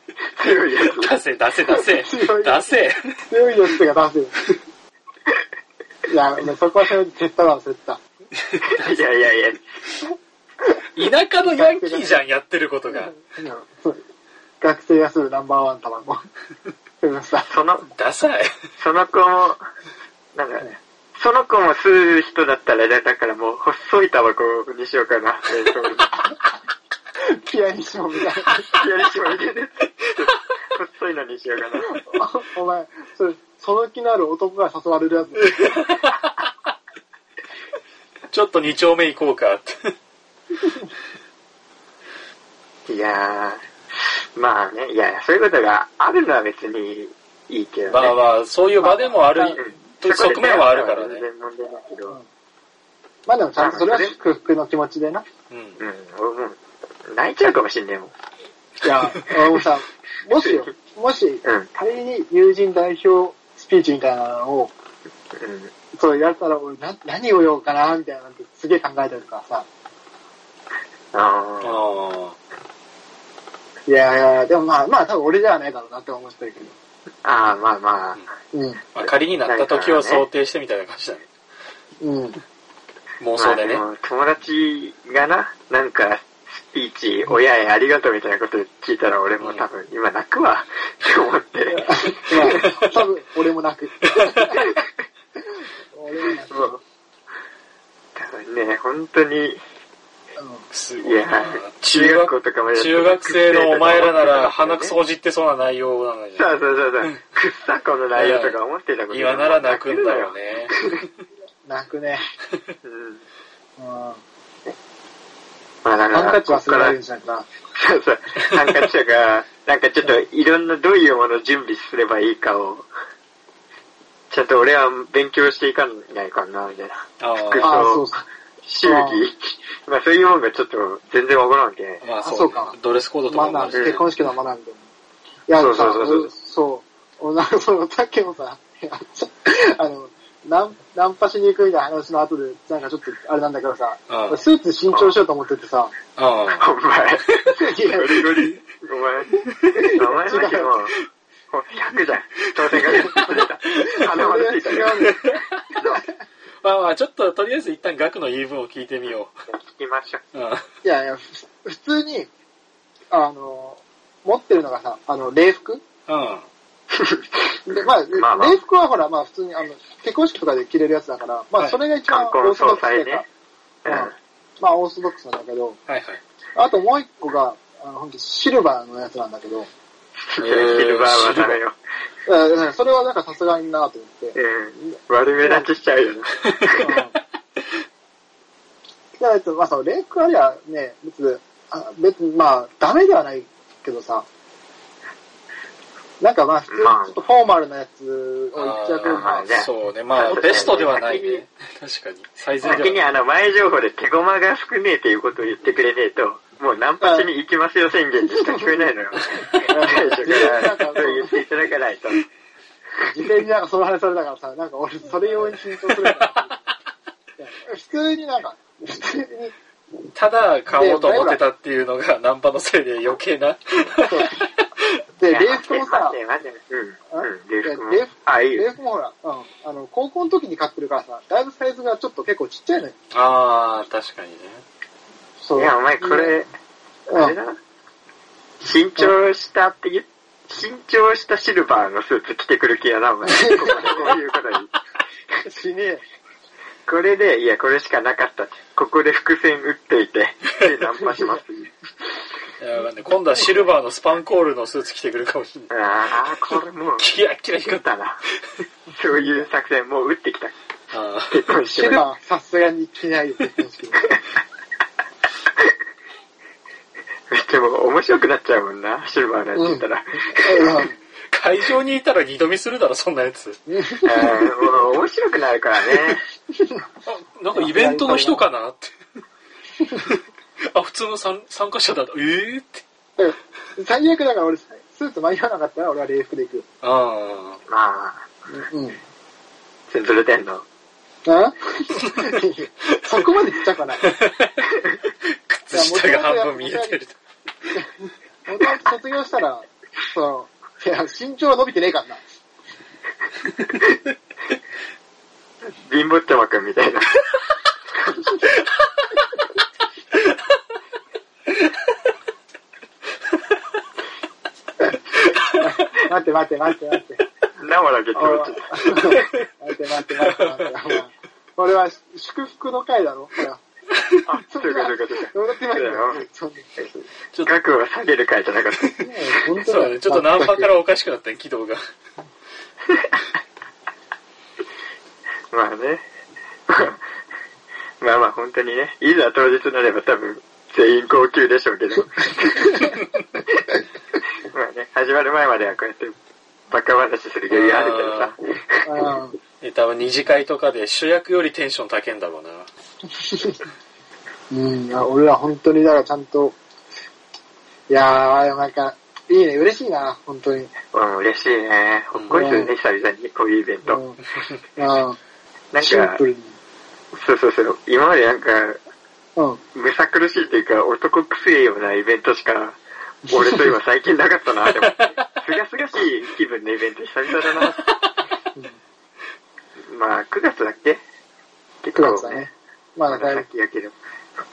強いやつ。出せ、出せ、出せ。出せ。強いやつが出せ。いや、そこはそれ絶対忘れてた。いやいやいや、田舎のヤンキーじゃん、やってることが。うんそう学生がするナンバーワン卵。でもさ、その、ダサい。その子も、なんか、その子も吸う人だったら、だからもう、細いタバコにしようかな。えーとピアニッシモみたいやりしまいでね。細いのにしようかな。な。おお前、それ、その気のある男が誘われるやつ。ちょっと二丁目行こうかって。いやー、まあね、いや、そういうことがあるのは別にいいけどね。まあまあ、そういう場でもあまある。うん側面はあるからね全然問題ないけど、まあでもちゃんとそれは祝福の気持ちでな。うん。うん、俺もう、泣いちゃうかもしんねえもん。いや、俺もさ、もしよ、もしうん、仮に友人代表スピーチみたいなのを、うん。そうやったら俺な、何を言おうかな、みたいなのってすげえ考えてるからさ。あーあいやいや、でもまあまあ多分俺じゃないだろうなって思ってるけあー、まあまあ、ど。うん。あ。まあ、仮になった時を想定してみたいな感じだね。 うん。妄想でね。まあ、でも友達がな、なんか、スピーチ、親へありがとうみたいなこと聞いたら俺も多分今泣くわって思って。まあ、多分俺も泣く。 俺も泣く。もう多分ね、本当に、すごいいやな。、中中学校学、とかまでやって中学生のお前らなら鼻くそそうおじってそうな内容なのに。そうそうそう。くっさこの内容とか思ってたこ と今なら泣くんだよ。ね。泣くね。うん。うん。まあだから、ハンカチ忘れられる こじゃんか。こからそうそう。ハンカチとか、なんかちょっといろんなどういうものを準備すればいいかを、ちゃんと俺は勉強していかないかな、みたいな。あらあ、ああ、そうか。周あ期。まあそういうもんがちょっと全然わからんけん。まああそそううかね。ドレスコードとかマもあナるし。ー、結婚式のマナーみたいな。いや、そうそうさそうそう俺そう。俺なんかその、さっきもさ、 あの、ナンナンパしに行くみたいな話の後で、なんかちょっとあれなんだけどさ、うん俺スーツ新調しようと思っててさ、あお前、 いやゴリゴリ、お前、お前だけど、もう100じゃん。当選が出た。鼻までついたよ。 違うねまあまあ、ちょっととりあえず一旦額の言い分を聞いてみよ聞きましょう。う。うん。いやいや、ふ普通に、あの、持ってるのがさ、あの、礼服うん。で、まあ、まあまあ礼服はほら、まあ普通に、あの、結婚式とかで着れるやつだから、まはあいそれが一番観オー光ソド総ックスとい裁うかね。うん。まあオーソドックスなんだけど、はいはい。あともう一個が、あの、本当シルバーのやつなんだけど、シルバーはダメよ。えーだからそれはなんかさすがになと思って。うん。悪目立ちしちゃうよな。だから、まあその礼服ありゃね、別に、あ別にまあダメではないけどさ、なんかまあ普通にちょっとフォーマルなやつを一着、あーまあねそうね。まあ、ベストではないね。確かに。最善先でにはあの、前情報で手駒が少ねえということを言ってくれねえと、もうナンパしに行きますよ宣言でしか聞こえないのよ。最初から、そう言っていただかないと。事前になんかその話されたからさ、なん か俺それ用に緊張するから。いや普通になんか、普通にただ買おうと思ってたっていうのがナンパのせいで余計な。そう。で、いやレースもさ待、って待って待ってうんあうん、レースもレース。あ、いいレよ。ースもほら、うん、あの、高校の時に買ってるからさ、だいぶサイズがちょっと結構ちっちゃいのよ。ああ、確かにね。そう。いや、お前これ、うん、あれだ。新調したって言う、新調したシルバーのスーツ着てくる気やな、お前。ここでこういうことに。死ねえ。これで、いや、これしかなかった。ここで伏線打っといて、で、ナンパします。いやわかんない今度はシルバーのスパンコールのスーツ着てくるかもしれない。ああ、これもう、 キラッキラ打光っった。たな。 そういう作戦、もう打ってきた。あー結婚しシてルないバーはさすがに着ないで結婚式。でも、面白くなっちゃうもんな、シルバーのやつ言ったら。会場にいたら二度見するだろ、そんなやつ。うんあーもう面白くなるから ね。あなんかイベントの人かなって。 あ、普通の参参加者だった。ええって。うん最悪だから俺、スーツ間に合わなかったら俺は礼服で行くよ。あまあ、うん。ツンツル天皇。あそこまで言っちゃうかな。あ。靴下が半分見えてる。もともと卒業したら、その、いや、身長は伸びてねえからな。貧乏ちゃまくんみたい な。待って待って待って待って。生だけっておい落ちた。待って待って待って待って。お前俺は祝福の会だろほら。あ、そういうことそういうことか。俺ってないよそうだよ。そんなちょっと額を下げる会じゃなかった。ねえ本そ当うだだよね。ちょっとナンパからおかしくなったね、軌道が。まあね。 まあまあ本当にね、いざ当日になれば多分全員高級でしょう けど。まあね、始まる前まではこうやってバカ話する余裕あるけどさ。うんえ、多分二次会とかで主役よりテンション高いんだろうな。 うん、いや俺ら本当に、だからちゃんと、いやー、なんか、いいね、嬉しいな、本当に。うん、嬉しいね。ほっこりするね、久々に、こういうイベンうト。ん。うんなんシンかプ、ルに。そうそうそう、今までなんか、うん。むさ苦しいというか、男くせえようなイベントしか、 俺と今最近なかったな、でも。すがすがしい気分のイベント久々だな。まあ、9月だっけ結9構月だね。。ままあ、だだい先やけど。